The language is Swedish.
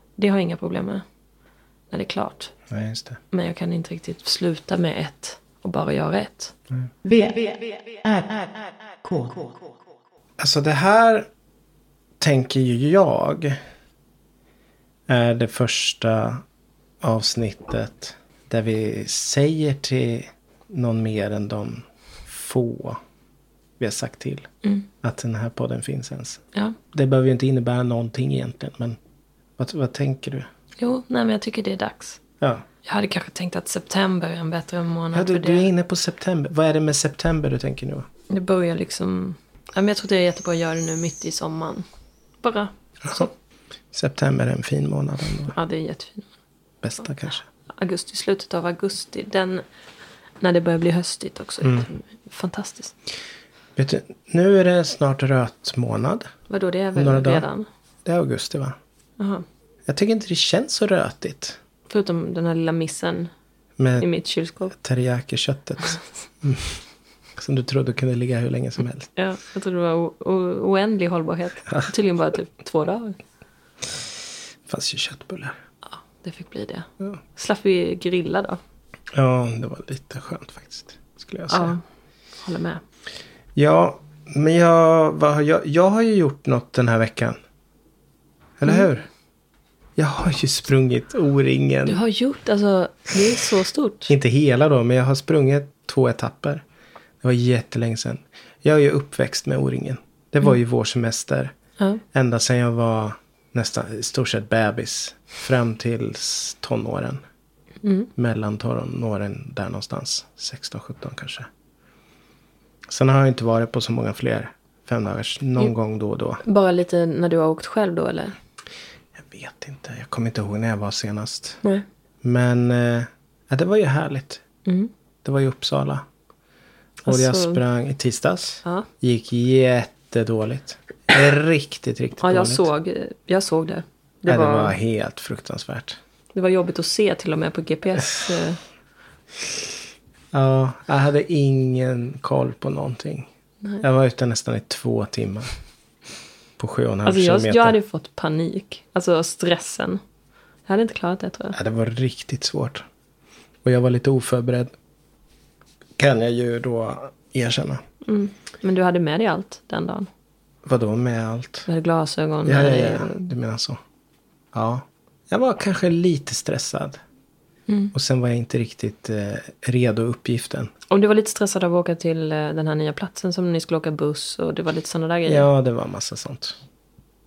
Det har jag inga problem med. När det är klart. Nej, just det. Men jag kan inte riktigt sluta med ett och bara göra ett. V, R, K. Alltså det här tänker ju jag är det första avsnittet där vi säger till någon mer än de få vi har sagt till att den här podden finns ens. Ja. Det behöver ju inte innebära någonting egentligen men vad, vad tänker du? Jo, nej men jag tycker det är dags. Ja. Jag hade kanske tänkt att september är en bättre månad Ja, du, för det. du är inne på september. Vad är det med september du tänker nu? Det börjar liksom... Ja, men jag tror det är jättebra att göra det nu mitt i sommaren. Bara. Så. September är en fin månad ändå. Ja, det är jättefint. Bästa kanske. augusti, slutet av augusti. Den, när det börjar bli höstigt också. Mm. Fantastiskt. Vet du, nu är det snart röt månad. Vadå, det är väl Några dagar. redan? Det är augusti va? Jaha. Jag tycker inte det känns så rötigt. Förutom den här lilla missen i Med mitt kylskåp. teriyaki-köttet. Mm. Som du trodde kunde ligga hur länge som helst. Ja, jag trodde det var o- o- oändlig hållbarhet. Tydligen bara typ två dagar. Det fanns ju köttbullar. Det fick bli det. Slapp vi grilla då. Ja, det var lite skönt faktiskt. Skulle jag säga. Ja, håller med. Ja, men Mm. jag, vad, har jag, jag har ju gjort något den här veckan. Eller hur? Jag har ju sprungit O-ringen. Du har gjort, alltså det är så stort. Inte hela då, men jag har sprungit två etapper. Det var jättelänge sedan. Jag är ju uppväxt med O-ringen. Det var Mm. ju vår semester. Ja. Ända sedan jag var nästan i stort sett bebis. Fram till tonåren. Mm. Mellan tonåren där någonstans. 16-17 kanske. Sen har jag inte varit på så många fler femdagars. Någon gång då och då. Bara lite när du har åkt själv då eller? Jag vet inte. Jag kommer inte ihåg när jag var senast. Nej. Men eh, ja, det var ju härligt. Det var i Uppsala. Och jag Mm. Alltså- sprang i tisdags. Ja. Gick jättedåligt. Riktigt, riktigt Ja, jag dåligt. såg, jag såg det. Det, Det, ja, var, det var helt fruktansvärt. det var jobbigt att se till och med på GPS. eh, Ja, jag hade ingen koll på någonting. Jag var ute nästan i två timmar. På sju och en halv Alltså jag, kilometer. jag hade ju fått panik. Alltså stressen. Jag hade inte klarat det tror jag. Ja, det var riktigt svårt. Och jag var lite oförberedd. Kan jag ju då erkänna. Mm. Men du hade med dig allt den dagen. Vadå med allt? Du hade glasögon. Ja, ja, med ja. dig. Du menar så. Ja. Jag var kanske lite stressad. Mm. Och sen var jag inte riktigt eh, redo uppgiften. Om du var lite stressad av att åka till eh, den här nya platsen som ni skulle åka buss och det var lite sådana där grejer. Ja, det var massa sånt.